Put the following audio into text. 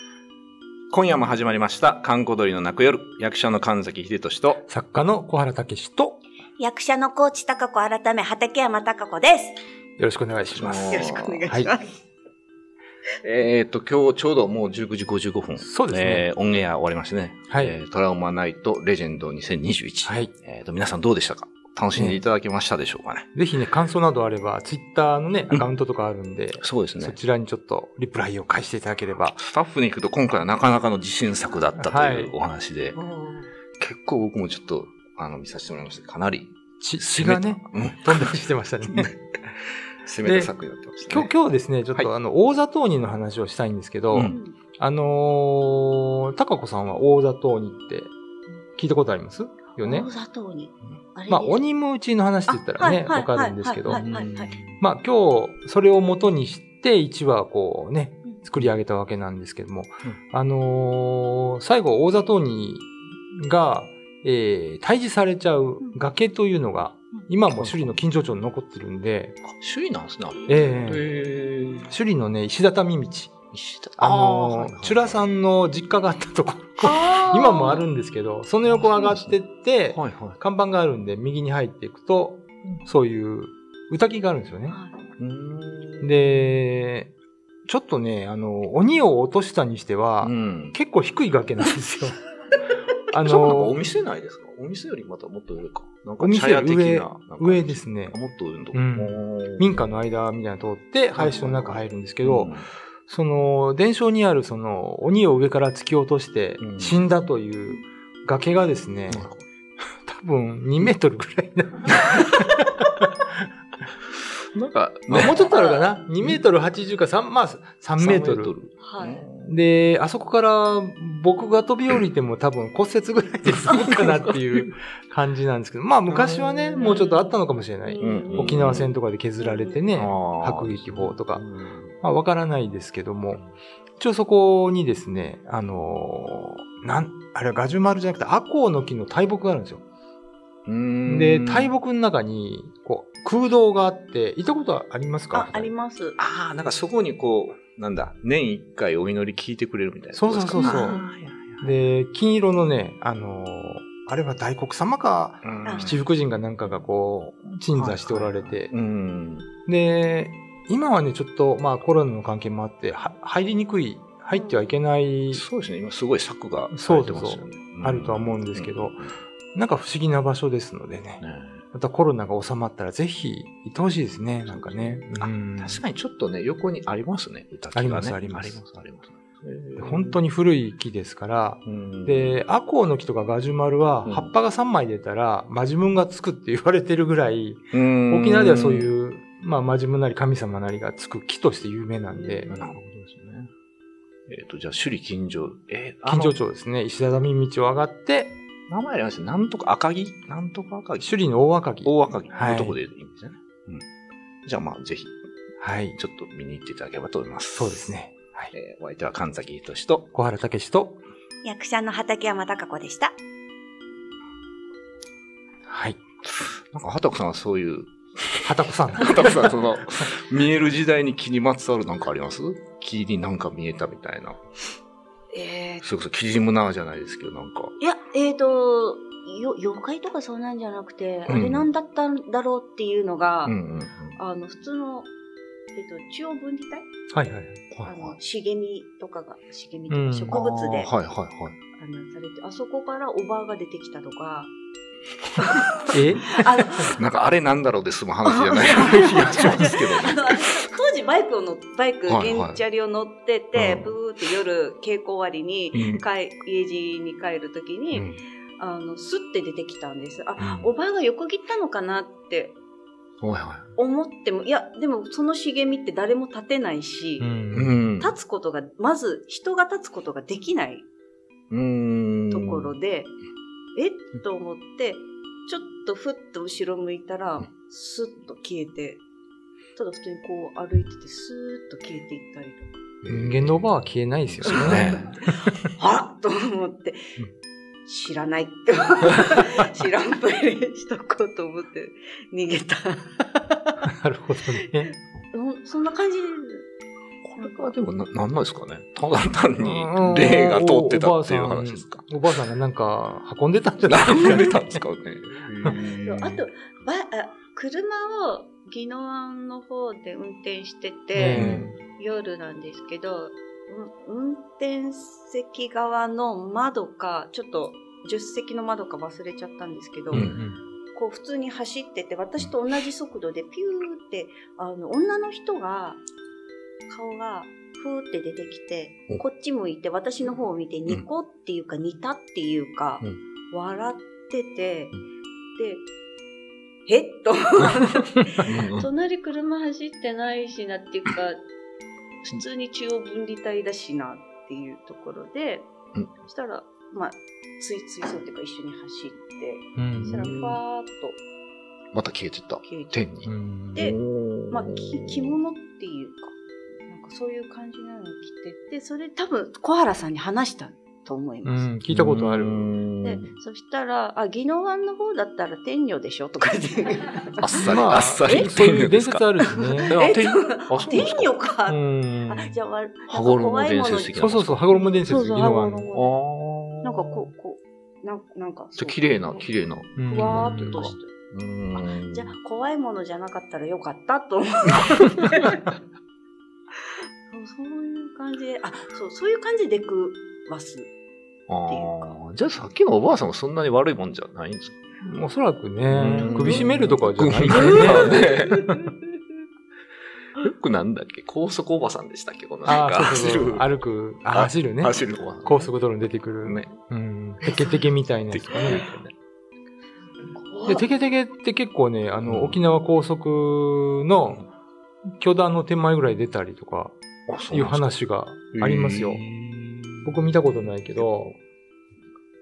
今夜も始まりました、観光鳥の泣く夜、役者の神崎秀俊と、作家の小原武史と、役者の高知貴子改め畠山貴子です。よろしくお願いします。よろしくお願いしますす。えっと、今日ちょうどもう19時55分。そうですねえーオンエア終わりましたね。はいえートラウマナイトレジェンド2021。はい。えっと、皆さんどうでしたか楽しんでいただけましたでしょうかね。ぜひね、感想などあれば、ツイッターのね、アカウントとかあるんで、そうですそね。ちらにちょっとリプライを返していただければ。スタッフに行くと今回はなかなかの自信作だったとはいいうお話で、結構僕もちょっと、あの、見させてもらいました。かなり、血血がね、攻めた、飛んだりしてましたね。うん、攻めた作品だってました、今ね。日、今日ですね、ちょっと、はいあの、大座当人の話をしたいんですけど、うんあのー、高子さんは大座当人って聞いたことありますよね大。里に。あれまあ、鬼むうちの話って言ったらね、わかるんですけど、はいはいはいまあ今日それを元にして1話こうねうん作り上げたわけなんですけども、うあのー最後大里にが、えー退治されちゃう崖というのがうん今も首里の金城町に残ってるんで、あ首位なんですね。えーえー、首里のね石畳道石田あのーチュラさん、んの実家があったとこあ ー今もあるんですけどその横上がってって、はいは看板があるんで右に入っていくとそういう宴があるんですよね。い。うんで、ちょっとね、あの、鬼を落としたにしては、うん。結構低い崖なんです よ。あしかもなんかおの、店ないですかお店よりまたもっと上か。なんおか茶店屋的な。上なんか、上ですねあ。もっと上のとこ。うんおー民家の間みたいなの通って、林の中入るんですけうど、んその、伝承にあるその、鬼を上から突き落としてう、ん死んだという崖がですね、なんか多分2メートルぐらいな。なんか、まあもうちょっとあるかな ?2 メートル80か3、まあ3メートル。はい。で、あそこから僕が飛び降りても多分骨折ぐらいで済むかなっていう感じなんですけど、まあ昔はね、うんもうちょっとあったのかもしれない。うん沖縄戦とかで削られてね、迫迫撃砲とかうんまあわからないですけども、一応そこにですね、あのーなん、あれはガジュマルじゃなくてアコウの木の大木があるんですよ。うんで、大木の中に、こう、空洞があって、行ったことはありますかあ、あります。ああ、なんかそこにこう、なんだ、年一回お祈り聞いてくれるみたいな。そうそうそうそうあーいやで、金色のね、あのーあれは大黒様か、いやあ七福神がなんかがこう鎮座しておられて、うん。で今はねちょっとまあコロナの関係もあっては入りにくい入ってはいけないそうですね、今すごい柵がされてますよね。んあるとは思うんですけどなんか不思議な場所ですのでねねまたコロナが収まったらぜひ行ってほしいですねなんかねあうん確かにちょっとね、横にありますね、歌がねありますありまあすります、あります。えー本当に古い木ですからうんでアコウの木とかガジュマルはうん葉っぱが3枚出たらマジムンがつくって言われてるぐらいうん沖縄ではそうういうまあマジムンなり神様なりがつく木として有名なんで、ん。なるほどですね。えっ、と、じゃあ、首里近所、えー、あ近の所町ですね石畳道を上がって名前ありますね。なんとか赤城なんとか赤城首里の大若木大赤城はいのとこでいいんですよね。うん。じゃあ、まあ、ぜひ、はいちょっと見に行っていただければと思います。そうです。ね、はい、えー、お相手は神崎仁と、小原武史と役者の畠山貴子でした。はいなんか、畑子さんはそういう、畑子さん畑子さん、その、見える時代に気にまつわるなんかあります気になんか見えたみたいな。えそれこそ、キジムナーじゃないですけど、なんか。いや、えっ、と、よ、妖怪とかそうなんじゃなくて、うんあれなんだったんだろうっていうのが、うんうんうん。あの、普通の、えっ、と、中央分離帯はいはいあはいはのい、茂みとかが、茂みとうんか植物で、あーはいはいはい。あのされて、あそこからおばあが出てきたと か、えあの、なんかあれなんだろうで済む話じゃないような気がしますけどあね。の当時バイクを乗っバイク、はいはい原チャリを乗ってて、うんブーって夜稽古終わりに、うん帰家路に帰る時に、うんあのスッて出てきたんですあ、うんおばあが横切ったのかなってはいは思ってもいやでもその茂みって誰も立てないし、い。うん。立つことがまず人が立つことができないうん。ところで、えっと思ってちょっとふっと後ろ向いたら、うんスッと消えてただ普通にこう歩いててスーッと消えていったりとか。人間のおばあは消えないですよねね。あっと思って、知らないって 知らんぷりしとこうと思って逃 げたなるほどね。ほんそんな感じこれはでもな、なんなんですかね。ただ単に霊が通ってたっていう話ですか。おばあさんがなんか運んでたんじゃないなんでたんですかね。であとばあ車を宜野湾の方で運転してて、え夜なんですけど、う運転席側の窓か、ちょっと助手席の窓か忘れちゃったんですけど、ううんんこう普通に走ってて、私と同じ速度でピューって、あの、女の人が、顔が、ふーって出てきてお、こっち向いて私の方を見て、ニコっていうか、似たっていうか、うん笑っててう、で、えっと、うんうん隣車走ってないしなっていうか普通に中央分離帯だしなっていうところで、うんそしたらまあついついそうっていうか一緒に走ってうそしたらんファーっまた消えてったと。消えて、天にう。んでおーまあ、き着物っていうかなんかそういう感じなのを着ててそれ多分小原さんに話したと思いうます。ん聞いたことある。うでんそしたら「あ宜野湾の方だったら天女でしょ」とか言って「 あっさり、まあっさりえそう天い女でう伝す説か。あるんですね。あ天あそうなん天ですか女か」うんあじゃあわなんか羽衣怖いも伝の説的なそうそうそう、羽衣伝そう説、そう宜野湾羽の。衣あーなんかこう、こう、なんなんかそじう、ゃあ綺麗な、綺麗な。うんふわーっとして。うんじゃあ、怖いものじゃなかったらよかったと 思って。そうそういう感じで、あ、そう、そういう感じで出くわす。っていうかあーじゃあさっきのおばあさんもそんなに悪いもんじゃないんですかおそらくうねん、首絞めるとかじゃないまあよね。 ねよくなんだっけ高速おばさんでしたっけこのな あんかあ、そう走そうそるう。歩く、あ走るね。走るおばさん。高速道路に出てくる。ね。うん。テケテケみたいなやでつきかるね。怖で、いテケテケって結構ね、あうんの、沖縄高速の巨大の手前ぐらい出たりとか、あそういうなんですか話がありますよへ。ー僕見たことないけど、